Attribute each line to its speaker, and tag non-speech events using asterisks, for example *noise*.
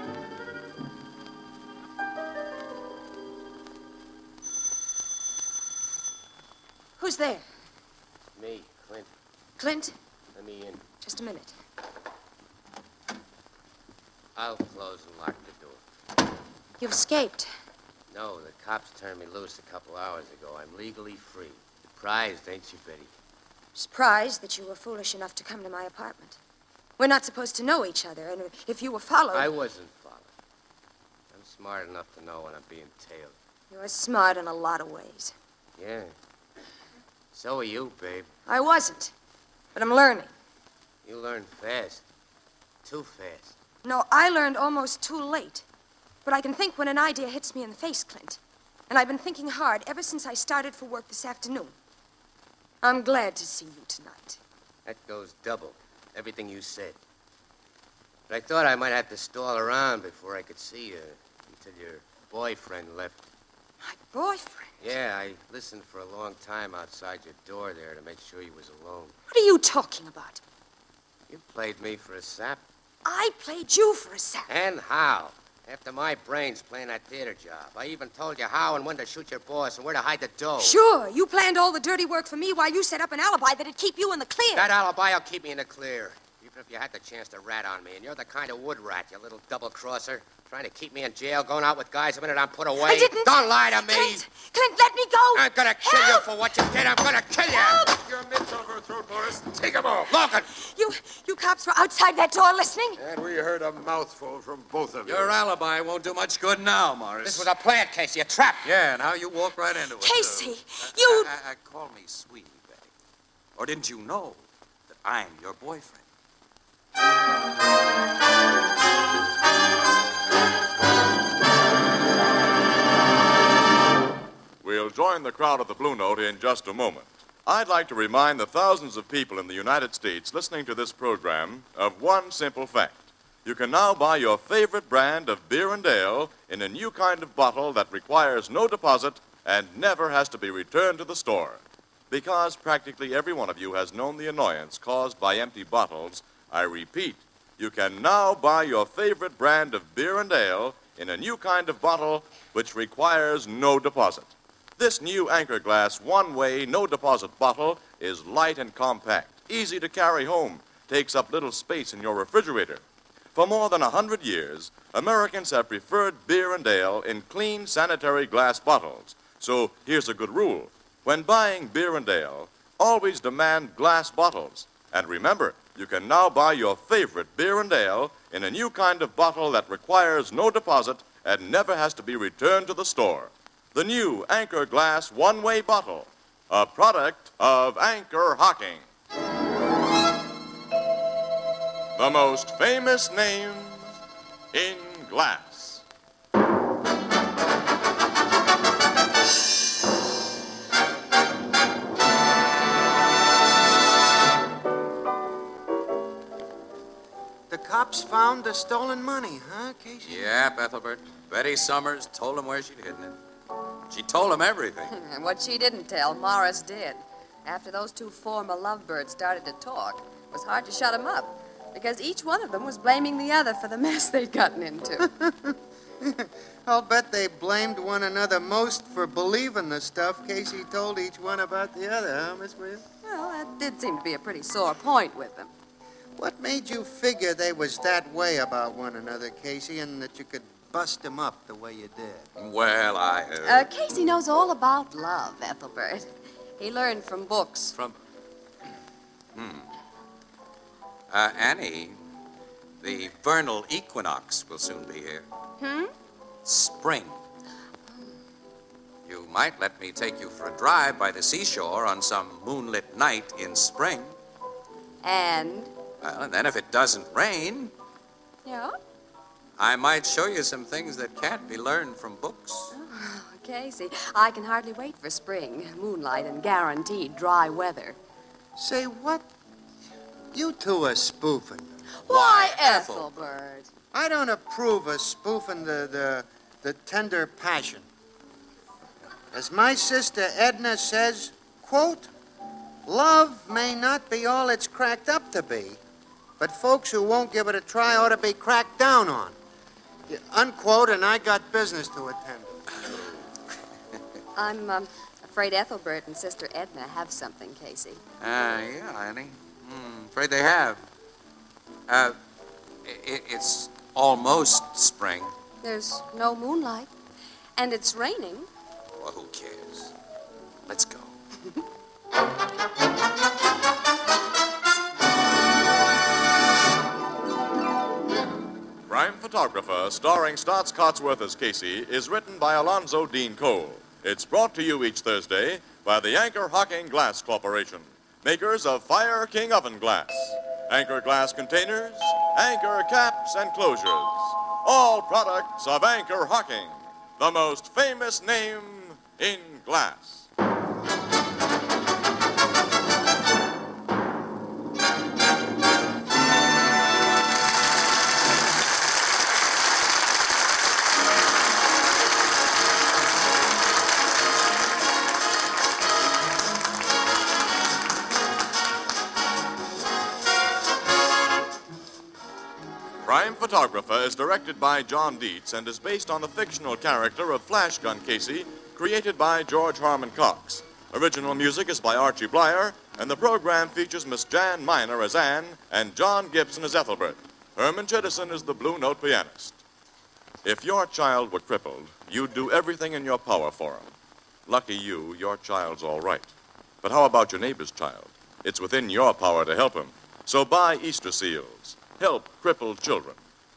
Speaker 1: Who's there?
Speaker 2: Me, Clint.
Speaker 1: Clint?
Speaker 2: Let me in.
Speaker 1: Just a minute.
Speaker 2: I'll close and lock the door.
Speaker 1: You've escaped.
Speaker 2: No, the cops turned me loose a couple hours ago. I'm legally free. Surprised, ain't you, Betty?
Speaker 1: Surprised that you were foolish enough to come to my apartment. We're not supposed to know each other, and if you were followed.
Speaker 2: I wasn't followed. I'm smart enough to know when I'm being tailed.
Speaker 1: You're smart in a lot of ways.
Speaker 2: Yeah. So are you, babe.
Speaker 1: I wasn't, but I'm learning.
Speaker 2: You learn fast. Too fast.
Speaker 1: No, I learned almost too late. But I can think when an idea hits me in the face, Clint. And I've been thinking hard ever since I started for work this afternoon. I'm glad to see you tonight.
Speaker 2: That goes double. Everything you said. But I thought I might have to stall around before I could see you until your boyfriend left.
Speaker 1: Boyfriend,
Speaker 2: Yeah, I listened for a long time outside your door there to make sure you was alone.
Speaker 1: what are you talking about?
Speaker 2: You played me for a sap.
Speaker 1: I played you for a sap.
Speaker 2: And how? After my brains playing that theater job. I even told you how and when to shoot your boss and where to hide the dough.
Speaker 1: Sure, you planned all the dirty work for me while you set up an alibi that'd keep you in the clear.
Speaker 2: That alibi will keep me in the clear. Even if you had the chance to rat on me, and you're the kind of wood rat, you little double crosser. Trying to keep me in jail, going out with guys the minute I'm put away.
Speaker 1: didn't-
Speaker 2: Don't lie to me!
Speaker 1: Clint, Clint, let me go!
Speaker 2: I'm gonna kill you for what you did. I'm gonna kill you!
Speaker 3: Your mitts over her throat, Morris.
Speaker 2: Take him off! Logan!
Speaker 1: You, you cops were outside that door listening?
Speaker 3: And we heard a mouthful from both of you.
Speaker 4: Your alibi won't do much good now, Morris.
Speaker 2: This was a plan, Casey, a trap.
Speaker 4: Yeah, and how you walk right into it.
Speaker 1: Casey,
Speaker 4: uh,
Speaker 1: you-
Speaker 4: I, I- I- call me sweetie, Betty. Or didn't you know that I'm your boyfriend?
Speaker 5: We'll join the crowd at the Blue Note in just a moment. I'd like to remind the thousands of people in the United States listening to this program of one simple fact. You can now buy your favorite brand of beer and ale in a new kind of bottle that requires no deposit and never has to be returned to the store. Because practically every one of you has known the annoyance caused by empty bottles, I repeat, you can now buy your favorite brand of beer and ale in a new kind of bottle which requires no deposit. This new Anchor Glass one way, no deposit bottle is light and compact, easy to carry home, takes up little space in your refrigerator. For more than a hundred years, Americans have preferred beer and ale in clean, sanitary glass bottles. So here's a good rule when buying beer and ale, always demand glass bottles. And remember, you can now buy your favorite beer and ale in a new kind of bottle that requires no deposit and never has to be returned to the store. The new Anchor Glass one way bottle, a product of Anchor Hocking. The most famous names in glass.
Speaker 6: The cops found the stolen money, huh, Casey?
Speaker 4: Yeah, Ethelbert. Betty Summers told him where she'd hidden it. She told
Speaker 1: *laughs*
Speaker 4: him everything.
Speaker 7: and what she didn't tell, Morris did. After those two former lovebirds started to talk, it was hard to shut 'em up because each one of them was blaming the other for the mess *laughs* they'd gotten into.
Speaker 6: I'll bet they blamed one another most for believing the stuff Casey told each one about the other, huh, Miss Williams?
Speaker 7: well, that did seem to be a pretty sore point with them.
Speaker 6: What made you figure they was that way about one another, Casey, and that you could bust them up the way you did?
Speaker 4: Well, I.
Speaker 1: Oh,
Speaker 7: Uh, Casey knows all about love, Ethelbert. He learned from books.
Speaker 4: From. Hmm. Uh, Annie, the vernal equinox will soon be here.
Speaker 7: Hmm?
Speaker 4: Spring. You might let me take you for a drive by the seashore on some moonlit night in spring.
Speaker 7: And?
Speaker 4: Well, and then if it doesn't rain,
Speaker 7: Yeah?
Speaker 4: I might show you some things that can't be learned from books.
Speaker 7: Oh, *sighs* Casey, I can hardly wait for spring, moonlight, and guaranteed dry weather.
Speaker 6: Say what? You two are spoofing.
Speaker 7: Why, Ethelbert?
Speaker 6: I don't approve of spoofing the, the, the tender passion. As my sister Edna says, quote, love may not be all it's cracked up to be, but folks who won't give it a try ought to be cracked down on. Yeah, Unquote, and I got business to attend to.
Speaker 7: I'm um, afraid Ethelbert and Sister Edna have something, Casey.
Speaker 4: Uh, yeah, Annie. Hmm, afraid they have. Uh, it, it's almost spring.
Speaker 7: There's no moonlight, and it's raining.
Speaker 4: Well, who cares? Let's go.
Speaker 5: Crime Photographer, starring Stotts Cotsworth as Casey, is written by Alonzo Dean Cole. It's brought to you each Thursday by the Anchor Hocking Glass Corporation, makers of Fire King Oven Glass, Anchor Glass Containers, Anchor Caps and Closures, all products of Anchor Hocking, the most famous name in glass. Crime Photographer is directed by John Dietz and is based on the fictional character of Flash Gun Casey, created by George Harmon Cox. Original music is by Archie Blyer, and the program features Miss Jan Miner as Anne and John Gibson as Ethelbert. Herman Chittison is the Blue Note pianist. If your child were crippled, you'd do everything in your power for him. Lucky you, your child's all right. But how about your neighbor's child? It's within your power to help him. So buy Easter seals. Help crippled children.